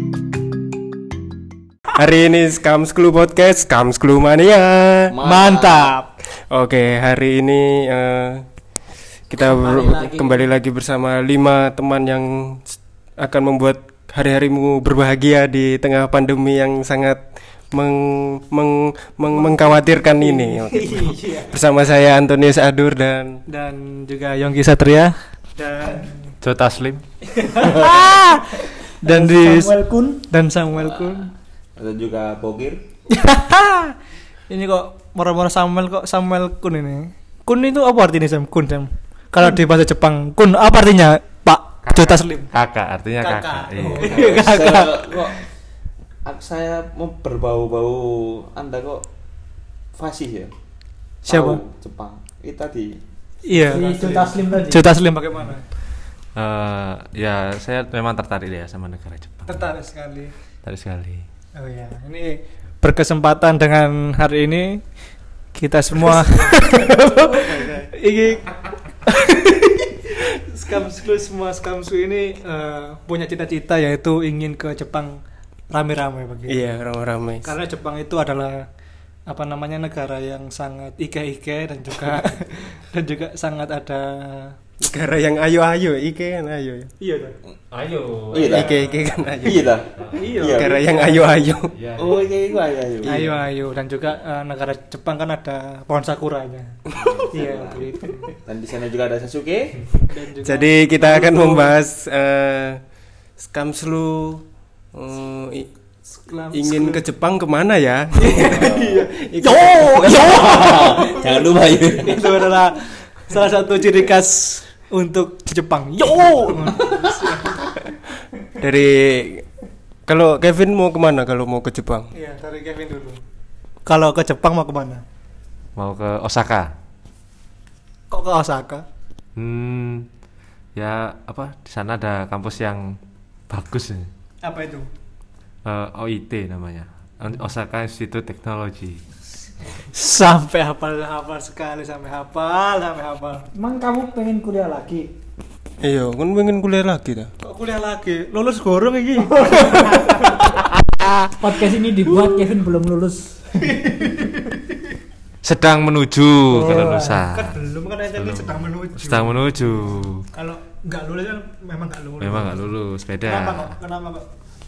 Hari ini Scams Clue Podcast, Scams Clue Mania. Mantap. Oke, hari ini eh, kita ber- lagi. kembali lagi bersama lima teman yang akan membuat hari-harimu berbahagia di tengah pandemi yang sangat meng- meng- meng- mengkhawatirkan ini. Oke. Bersama saya Antonius Adur dan Dan juga Yongki Satria dan Joe Taslim dan di Samuel Kun dan Samuel Kun. Ada juga Bogir. ini kok moro-moro Samuel kok Samuel Kun ini. Kun itu apa artinya Sam? Kun Sam. Kalau di bahasa Jepang, Kun apa artinya? Pak Joe Taslim. kakak artinya kakak, Kakak. Iya. Oh. saya, Kakak. Saya mau berbau-bau Anda kok fasih ya? Siapa? Tahu Jepang. Itu tadi. Iya. si Joe Taslim tadi Joe Taslim bagaimana? Eh, ya saya memang tertarik ya sama negara Jepang Tertarik sekali. tertarik sekali Oh ya, ini berkesempatan dengan hari ini kita semua ini Skamsu semua Skamsu ini eh, punya cita-cita yaitu ingin ke Jepang rame-rame begitu. iya ramai-ramai. Karena Jepang itu adalah apa namanya negara yang sangat ike-ike dan juga dan juga sangat ada Negara yang ayo-ayo, Ike kan ayo. ya. iya kan? ayo Iya dah. Ike Ike kan ayo. Iya dah. Iya. Negara yang ayo-ayo. Oh, iya iya iya. iya. Ayo ayo dan juga eh, negara Jepang kan ada pohon sakuranya. iya begitu. Dan di sana juga ada Sasuke. Dan juga Jadi kita akan membahas eh Skamslu eh, Sklam- ingin ke Jepang ke mana ya? Yo, yo. Jangan lupa ya. itu adalah salah satu ciri khas untuk Jepang. Yo. Dari kalau Kevin mau ke mana kalau mau ke Jepang? Iya, dari Kevin dulu. Kalau ke Jepang mau ke mana? mau ke Osaka Kok ke Osaka? hmm ya apa di sana ada kampus yang bagus ya. Apa itu? Eh, OIT namanya Osaka Institute Technology Sampai hafal hafal sekali sampai hafal sampai hafal. emang kamu pengen kuliah lagi Iya, kan pengen kuliah lagi dah. Kok kuliah lagi? Lulus gorong iki. podcast ini dibuat Kevin belum lulus sedang menuju kelulusan kan belum kan sedang menuju. sedang menuju Kalau nggak lulus kan memang nggak lulus. memang nggak lulus beda Kenapa kok? Kenapa kok?